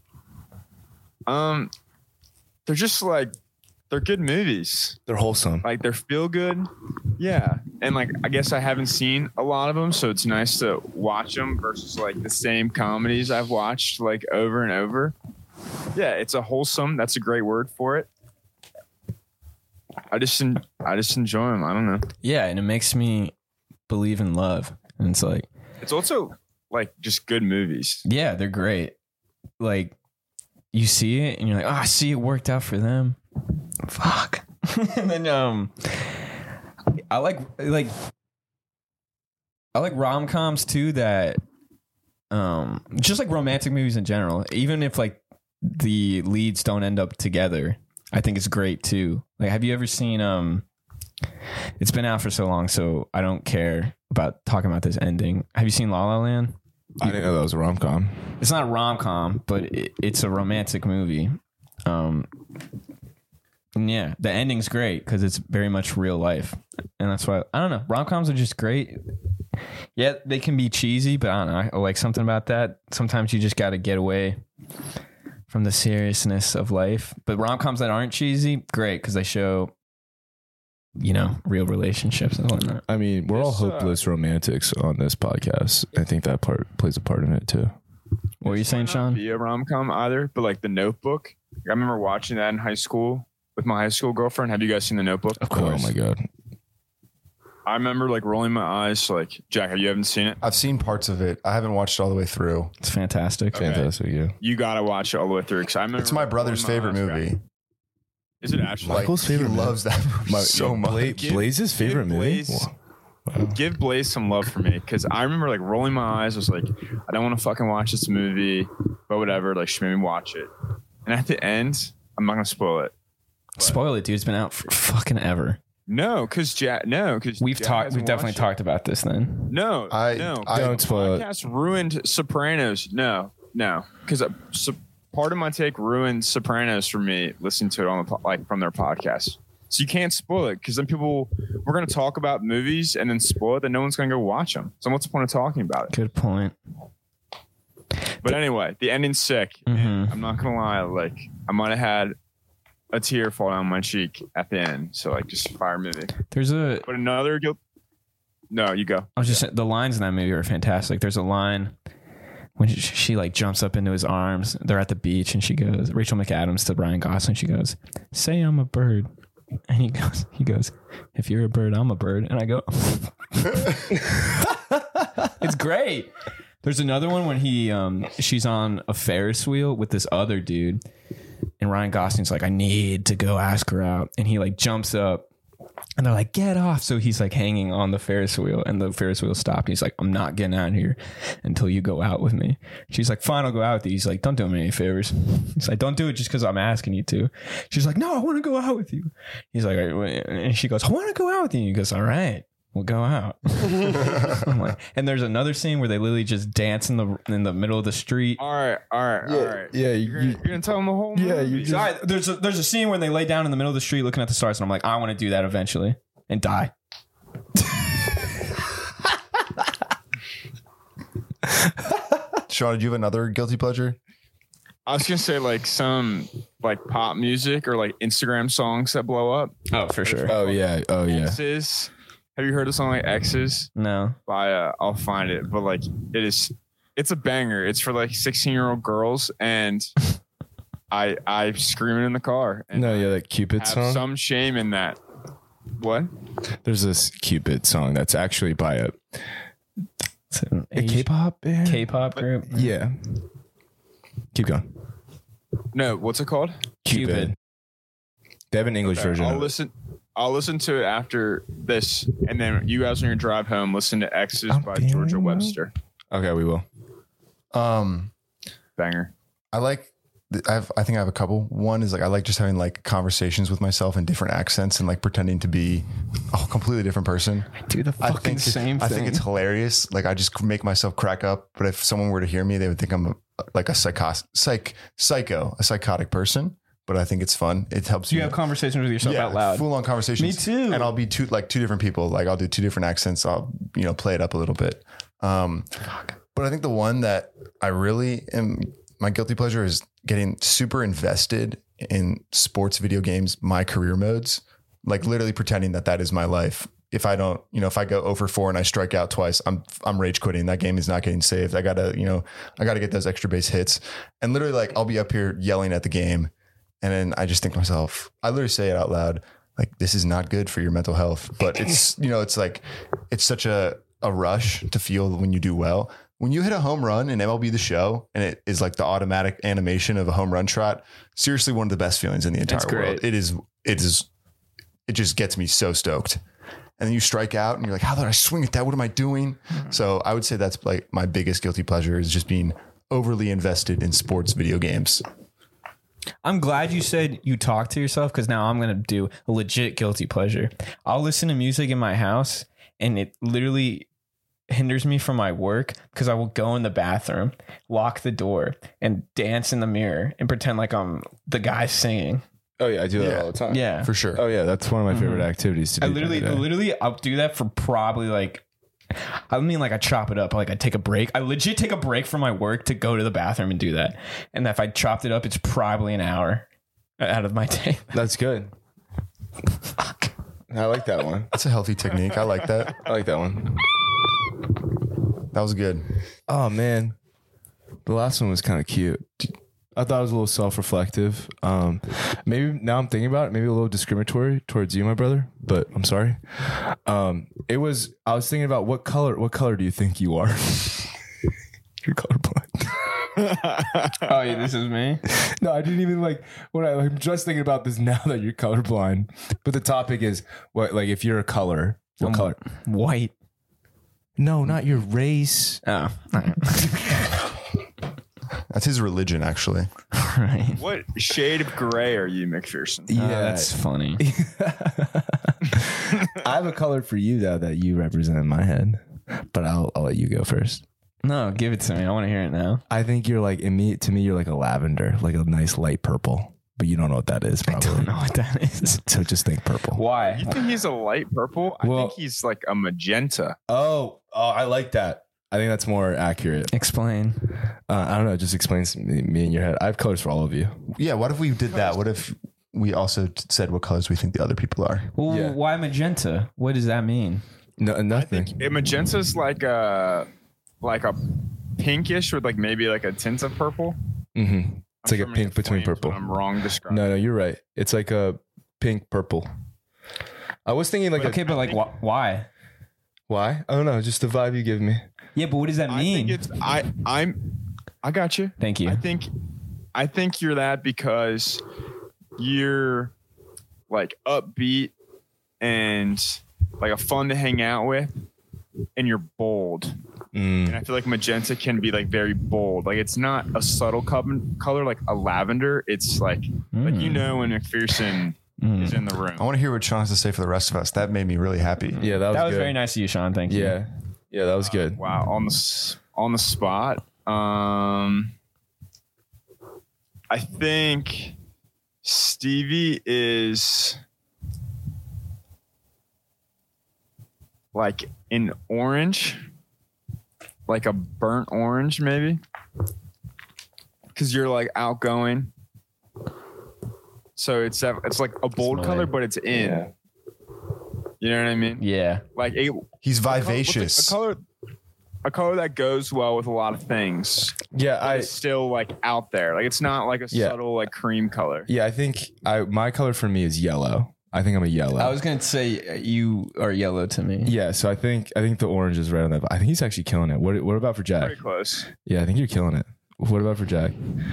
um, they're just like they're good movies. They're wholesome. Like they're feel good. Yeah, and like I guess I haven't seen a lot of them, so it's nice to watch them versus like the same comedies I've watched like over and over. Yeah, it's a wholesome. That's a great word for it. I just en- I just enjoy them. I don't know. Yeah, and it makes me believe in love. And it's like, It's also like just good movies. yeah, they're great. Like you see it and you're like, oh, I see it worked out for them. Fuck. and then um I like like I like rom coms too that um just like romantic movies in general, even if like the leads don't end up together, I think it's great too. Like have you ever seen um it's been out for so long, so I don't care about talking about this ending. Have you seen La La Land? I didn't know that was a rom com. it's not a rom com, but it, it's a romantic movie. Um, and yeah, the ending's great because it's very much real life, and that's why I don't know. Rom coms are just great. Yeah, they can be cheesy, but I don't know. I like something about that. Sometimes you just got to get away from the seriousness of life. But rom coms that aren't cheesy, great because they show, you know, real relationships and whatnot. I mean, we're all hopeless romantics on this podcast. I think that part plays a part in it too. What were you saying, Sean? be a rom com either, but like The Notebook. I remember watching that in high school with my high school girlfriend. Have you guys seen The Notebook? Of course. Oh my god. I remember like rolling my eyes, like Jack. You haven't seen it. I've seen parts of it. I haven't watched it all the way through. It's fantastic. Fantastic, yeah. You gotta watch it all the way through because I remember. It's my brother's rolling my favorite eyes, right? movie. Is it actually? Like, Michael's favorite He movie. loves that movie so much. Give- Uh, Blaze's give favorite movie. Blaze- Give Blaze some love for me because I remember like rolling my eyes. I was like, I don't want to fucking watch this movie, but whatever. Like she made me watch it, and at the end, I'm not gonna spoil it. Spoil it, dude. It's been out for fucking ever. No, because Jack. No, because We've talked. We've definitely talked about this. Then No, I, no. I Don't spoil it. podcast ruined Sopranos. No, no, because so, part of my take ruined Sopranos for me. Listening to it on the po- like from their podcast, so you can't spoil it because then people we're going to talk about movies and then spoil it, then no one's going to go watch them. So what's the point of talking about it? good point. But anyway, the ending's sick. Mhm. I'm not going to lie, like I might have had a tear fall down my cheek at the end. So like just fire movie. There's a But another guilt. No, you go. I was just saying, the lines in that movie are fantastic. There's a line when she, she like jumps up into his arms. They're at the beach, and she goes, Rachel McAdams to Brian Gosling. She goes, "Say I'm a bird," and he goes, "He goes, if you're a bird, I'm a bird." And I go, "It's great." There's another one when he, um, she's on a Ferris wheel with this other dude, and Ryan Gosling's like, "I need to go ask her out," and he like jumps up and they're like, get off. So he's like hanging on the Ferris wheel and the Ferris wheel stopped. He's like, I'm not getting out of here until you go out with me. She's like, fine, I'll go out with you. He's like, don't do me any favors. He's like, don't do it just because I'm asking you to. She's like, no, I want to go out with you. He's like, "All right," and she goes, I want to go out with you. He goes, all right. We'll go out. I'm like- and there's another scene where they literally just dance in the in the middle of the street. All right, all right, all right. Yeah, You're gonna, you're gonna tell them the whole Yeah, movie. you just- Sorry, there's a, there's a scene where they lay down in the middle of the street looking at the stars, and I'm like, I want to do that eventually and die. Sean, do you have another guilty pleasure? I was gonna say like some like pop music or like Instagram songs that blow up. Oh, for sure. Oh yeah. Oh yeah. X's. Have you heard a song like X's No. by uh, I'll find it, but like it is it's a banger. It's for like 16 year old girls and I I scream it in the car and No, yeah, that Cupid uh, have song. some shame in that. What? There's this Cupid song that's actually by a, It's an a K-pop band. K-pop group. yeah. Keep going. No, what's it called? Cupid. Cupid. They have an English version. I'll of it. listen I'll listen to it after this and then you guys on your drive home listen to X's I'm by feeling Georgia well. Webster. Okay, we will. Um, Banger. I like. I have. I think I have a couple. One is like I like just having like conversations with myself in different accents and like pretending to be a completely different person. Do the I think I think it's hilarious. Like I just make myself crack up. But if someone were to hear me, they would think I'm a, like a psychos, psych, psycho, a psychotic person. But I think it's fun. It helps you have conversations with yourself out loud. Full on conversations. Me too. And I'll be two like two different people. Like I'll do two different accents. I'll you know play it up a little bit. Um, but I think the one that I really am my guilty pleasure is getting super invested in sports, video games, my career modes. Like literally pretending that that is my life. If I don't, you know, if I go over four and I strike out twice, I'm I'm rage quitting. That game is not getting saved. I gotta, you know, I gotta get those extra base hits. And literally, like I'll be up here yelling at the game, and then I just think to myself, I literally say it out loud, like this is not good for your mental health. But it's you know, it's like it's such a a rush to feel when you do well. When you hit a home run in MLB the show and it is like the automatic animation of a home run shot, seriously one of the best feelings in the entire world. It is it is it just gets me so stoked. And then you strike out and you're like, how did I swing at that? What am I doing? So I would say that's like my biggest guilty pleasure is just being overly invested in sports video games. I'm glad you said you talk to yourself because now I'm gonna do a legit guilty pleasure. I'll listen to music in my house and it literally hinders me from my work because I will go in the bathroom, lock the door, and dance in the mirror and pretend like I'm the guy singing. Oh yeah, Oh. I do that all the time. Yeah. Mm-hmm. for sure. Oh yeah, that's one of my favorite activities to do. I literally, during the day. literally, I'll do that for probably like I mean, like I chop it up. Like I take a break. I legit take a break from my work to go to the bathroom and do that. And if I chopped it up, it's probably an hour out of my day. That's good. I like that one. That's a healthy technique. I like that. I like that one. That was good. Oh man, the last one was kind of cute. I thought it was a little self-reflective. Um, maybe now I'm thinking about it, maybe a little discriminatory towards you, my brother. But I'm sorry. Um, it was. I was thinking about what color. What color do you think you are? You're colorblind. oh yeah, this is me. no, I didn't even like. What I, I'm just thinking about this now that you're colorblind. But the topic is what, like, if you're a color, what color? White. No, not your race. Oh, That's his religion, actually. right. Oh, What shade of gray are you, McPherson? Yeah, that's funny. I have a color for you though that you represent in my head, but I'll I'll let you go first. No, give it to me. I want to hear it now. I think you're like in me to me you're like a lavender, like a nice light purple, but you don't know what that is probably. I don't know what that is. So just think purple. Why? You think he's a light purple? I Well- think he's like a magenta. Oh, oh, I like that. I think that's more accurate. Explain. Uh, I don't know. It just explains me, me in your head. I have colors for all of you. Yeah. What if we did that? What if we also t- said what colors we think the other people are? Well, Yeah. why magenta? What does that mean? No, nothing. A magenta's like a like a pinkish with like maybe like a tint of purple. mm-hmm. It's I'm like a sure Mr. pink between Flames, purple. I'm wrong describing. No, no, you're right. It's like a pink purple. I was thinking like Okay, a, but like, wh- why? why? I don't know. Just the vibe you give me. Yeah, but what does that I think mean? it's I I'm I got you. Thank you. I think I think you're that because you're like upbeat and like a fun to hang out with and you're bold. And I feel like magenta can be like very bold. Like it's not a subtle co- color like a lavender. It's like like Mm. Hmm. you know when McPherson is in the room. I want to hear what Sean has to say for the rest of us. That made me really happy. Yeah, that was, That was good. very nice Uh, of you, Sean. Thank you. Yeah, yeah, that was good. Wow, on the s- on the spot. Um, I think Stevie is like an orange, like a burnt orange, maybe. Because you're like outgoing. So it's that, it's like a bold color, but it's in. You know what I mean? Yeah. Like it, He's color- what's vivacious. A color, a color that goes well with a lot of things. Yeah, I It's still like out there. Like it's not like a Yeah. subtle like cream color. yeah, I think I my color for me is yellow. I think I'm a yellow. I was going to say uh, you are yellow to me. yeah, so I think I think the orange is right on that. I think he's actually killing it. What what about for Jack? Very close. Yeah, I think you're killing it. What about for Jack?